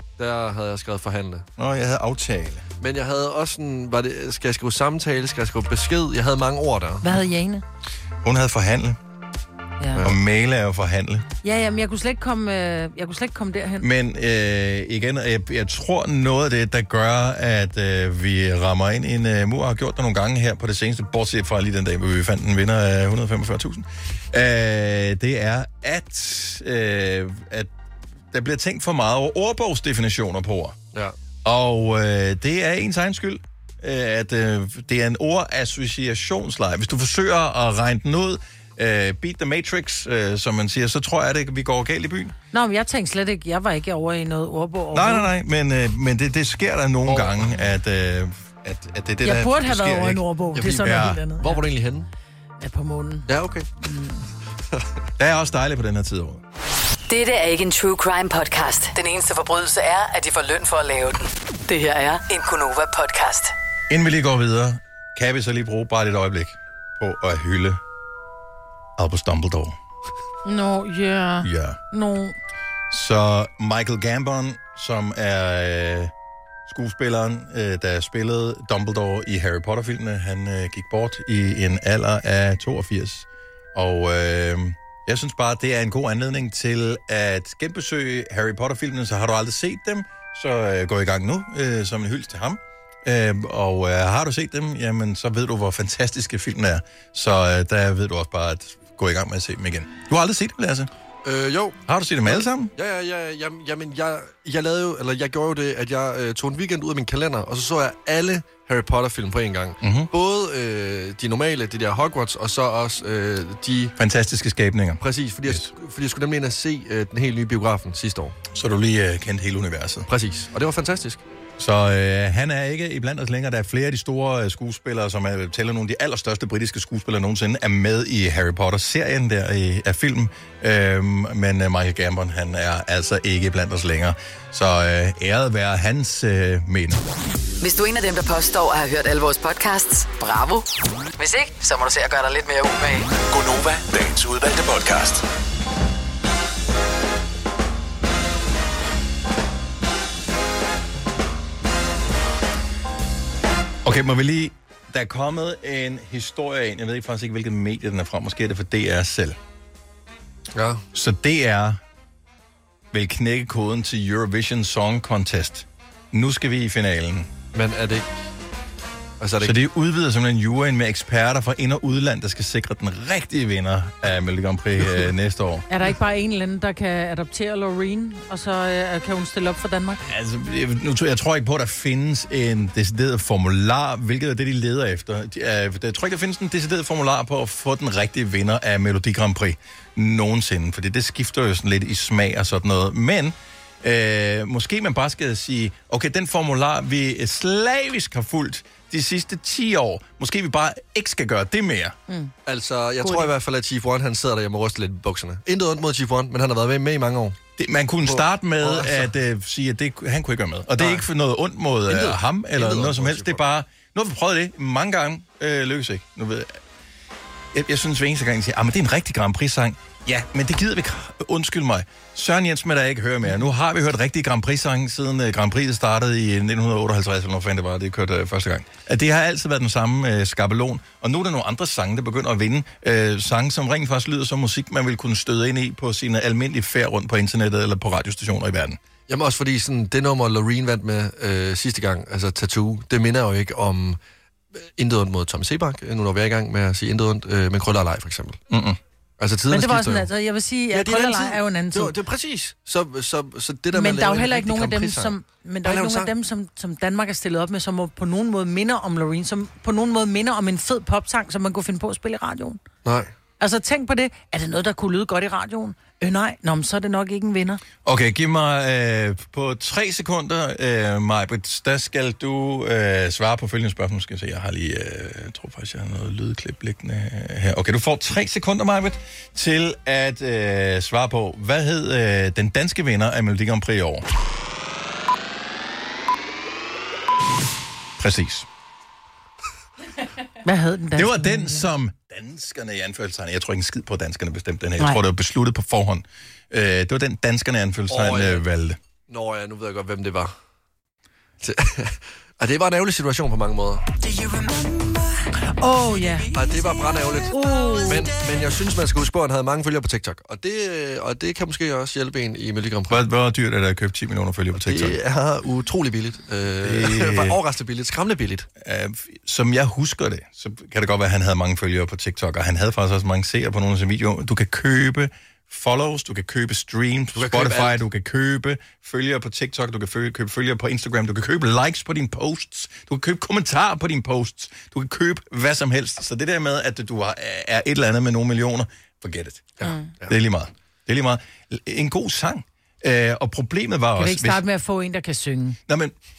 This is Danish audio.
der havde jeg skrevet forhandle. Nå, jeg havde aftale. Men jeg havde også sådan, var det, skal jeg skrive samtale, skal jeg skrive besked? Jeg havde mange ord der. Hvad havde Jane? Hun havde forhandle, Ja. og male er jo forhandle. Ja, ja, men jeg kunne slet ikke komme, øh, jeg kunne slet ikke komme derhen. Men øh, igen, jeg, jeg tror noget af det, der gør, at øh, vi rammer ind i en øh, mur, og har gjort det nogle gange her på det seneste, bortset fra lige den dag, hvor vi fandt en vinder af 145.000, øh, det er, at, øh, at der bliver tænkt for meget over ordbogsdefinitioner på ord. Ja. Og øh, det er ens egen skyld, øh, at øh, det er en ordassociationsleje. Hvis du forsøger at regne den ud, øh, beat the matrix, øh, som man siger, så tror jeg, at vi går galt i byen. Nå, men jeg tænkte slet ikke, jeg var ikke over i noget ordbog. Nej, nej, nej, men, øh, men det, det sker der nogle oh. gange, at, øh, at, at det er det, der Jeg burde have sker, været over i en ikke? ordbog. Ja, Det er sådan ja. noget helt andet. Hvor var du egentlig henne? Ja, på månen. Ja, okay. Der er også dejligt på den her tid af året. Dette er ikke en true crime podcast. Den eneste forbrydelse er, at de får løn for at lave den. Det her er en Gunova podcast. Inden vi lige går videre, kan vi så lige bruge bare et øjeblik på at hylde Albus Dumbledore. Nå, ja. Ja. Nå. Så Michael Gambon, som er øh, skuespilleren, øh, der spillede Dumbledore i Harry Potter-filmene, han øh, gik bort i en alder af 82. Og øh, jeg synes bare, det er en god anledning til at genbesøge Harry Potter-filmene, så har du aldrig set dem, så øh, gå i gang nu øh, som en hyldest til ham. Øh, og øh, har du set dem, jamen så ved du, hvor fantastiske filmene er. Så øh, der ved du også bare at gå i gang med at se dem igen. Du har aldrig set dem, Lasse. Øh, jo. Har du set dem alle sammen? Ja, ja, ja, jamen, jamen jeg, jeg lavede jo, eller jeg gjorde jo det, at jeg øh, tog en weekend ud af min kalender, og så så jeg alle Harry Potter-film på en gang. Mhm. Mm-hmm. Både øh, de normale, de der Hogwarts, og så også øh, de... Fantastiske skabninger. Præcis, fordi, yes. jeg, fordi jeg skulle nemlig ind og se øh, den helt nye biografen sidste år. så du lige øh, kendte hele universet. Præcis, og det var fantastisk. Så øh, han er ikke iblandt os længere. Der er flere af de store øh, skuespillere, som er, tæller nogle af de allerstørste britiske skuespillere nogensinde, er med i Harry Potter-serien der i, af film. Øhm, men øh, Michael Gambon, han er altså ikke iblandt os længere. Så øh, æret være hans øh, mener. Hvis du er en af dem, der påstår at have hørt alle vores podcasts, bravo. Hvis ikke, så må du se at gøre dig lidt mere umage. Gonova, dagens udvalgte podcast. Okay, må vi lige... Der er kommet en historie ind. Jeg ved ikke faktisk ikke, hvilket medie den er fra. Måske er det for DR selv. Ja. Så DR vil knække koden til Eurovision Song Contest. Nu skal vi i finalen. Men er det ikke... Altså, er det så det udvider simpelthen juryen med eksperter fra ind- og udland, der skal sikre den rigtige vinder af Melodi Grand Prix øh, næste år. Er der ikke bare en eller anden, der kan adoptere Loreen, og så øh, kan hun stille op for Danmark? Altså, jeg- nu tror jeg tror ikke på, at der findes en decideret formular, hvilket er det, de leder efter. De, øh, jeg tror ikke, der findes en decideret formular på at få den rigtige vinder af Melodi Grand Prix nogensinde, fordi det skifter jo sådan lidt i smag og sådan noget. Men øh, måske man bare skal sige, okay, den formular, vi slavisk har fulgt de sidste 10 år, måske vi bare ikke skal gøre det mere. Mm. Altså, jeg God tror i hvert fald, at Chief One, han sidder derhjemme og ryster lidt i bukserne. Intet ondt mod Chief One, men han har været med, med i mange år. Det, man kunne På- starte med Åh, altså. at øh, sige, at det, han kunne ikke være med. Og det er ikke for noget ondt mod øh, Intet. ham eller Intet noget ondt som helst. Det er bare, nu har vi prøvet det mange gange, øh, lykkes ikke. Nu ved jeg, jeg, jeg synes hver eneste gang, jeg siger, at det er en rigtig Grand Prix-sang. Ja, men det gider vi ikke. Undskyld mig. Søren Jensen med der ikke høre mere. Nu har vi hørt rigtig Grand Prix-sange, siden øh, Grand Prix startede i 1958, eller hvor fanden det var, det kørte øh, første gang. At det har altid været den samme øh, skabelon, og nu er der nogle andre sange, der begynder at vinde. Øh, sange, som rent faktisk lyder som musik, man vil kunne støde ind i på sine almindelige færd rundt på internettet eller på radiostationer i verden. Jamen også fordi sådan, det nummer, Loreen vandt med øh, sidste gang, altså Tattoo, det minder jo ikke om øh, intet ondt mod Tom Sebak, øh, nu når vi er i gang med at sige intet ondt, øh, men Krøller og Lej, for eksempel. Mm-hmm. Altså tiden Men det var også sådan, altså, jeg vil sige, at Ja, ja, det er en anden er, tid. er jo en anden tid. Det, var- det er præcis. Så, så, så det der men med at der er lave jo en heller ikke rigtig nogen af Grand dem, Prix-sang. som, men der Bare er lav ikke en nogen af dem, som, som Danmark er stillet op med, som må- på nogen måde minder om Loreen, som på nogen måde minder om en fed popsang, som man kunne finde på at spille i radioen. Nej. Altså tænk på det. Er det noget, der kunne lyde godt i radioen? Øh nej, Nå, men så er det nok ikke en vinder. Okay, giv mig øh, på tre sekunder, øh, Majbrit, der skal du øh, svare på følgende spørgsmål. Skal jeg, se, jeg har lige, øh, jeg tror faktisk, jeg har noget lydklip liggende øh, her. Okay, du får tre sekunder, Majbrit, til at øh, svare på, hvad hed øh, den danske vinder af Melodi Grand Prix i år? Præcis. Hvad hed den danske? Det var den, som danskerne i anførselstegn, jeg tror ikke en skid på at danskerne bestemte den her, jeg Nej. tror, det var besluttet på forhånd. Øh, det var den, danskerne i anførselstegn Åh, oh, ja. ja. valgte. Nå ja, nu ved jeg godt, hvem det var. Det, og det var en ærgerlig situation på mange måder. Åh oh, ja. Og det var brandærgerligt. Uh. Men, men jeg synes, man skal huske på, at han havde mange følgere på TikTok. Og det, øh, og det kan måske også hjælpe en i Melodi Grand Prix. Hvad, hvad dyrt er det at købe 10 millioner følgere på TikTok? Det er utrolig billigt. Øh, det... var overraskende billigt. Skræmmende billigt. Øh, som jeg husker det, så kan det godt være, at han havde mange følgere på TikTok, og han havde faktisk også mange seere på nogle af sine videoer. Du kan købe follows, du kan købe streams på kan købe Spotify, alt. du kan købe følgere på TikTok, du kan fø- købe følgere på Instagram, du kan købe likes på dine posts, du kan købe kommentarer på dine posts, du kan købe hvad som helst. Så det der med, at du har- er et eller andet med nogle millioner, forget it. Mm. Ja. Ja. Det er lige meget. Det er lige meget. En god sang. Øh, og problemet var Kan vi også... ikke starte med at få en, der kan synge? Nå, men,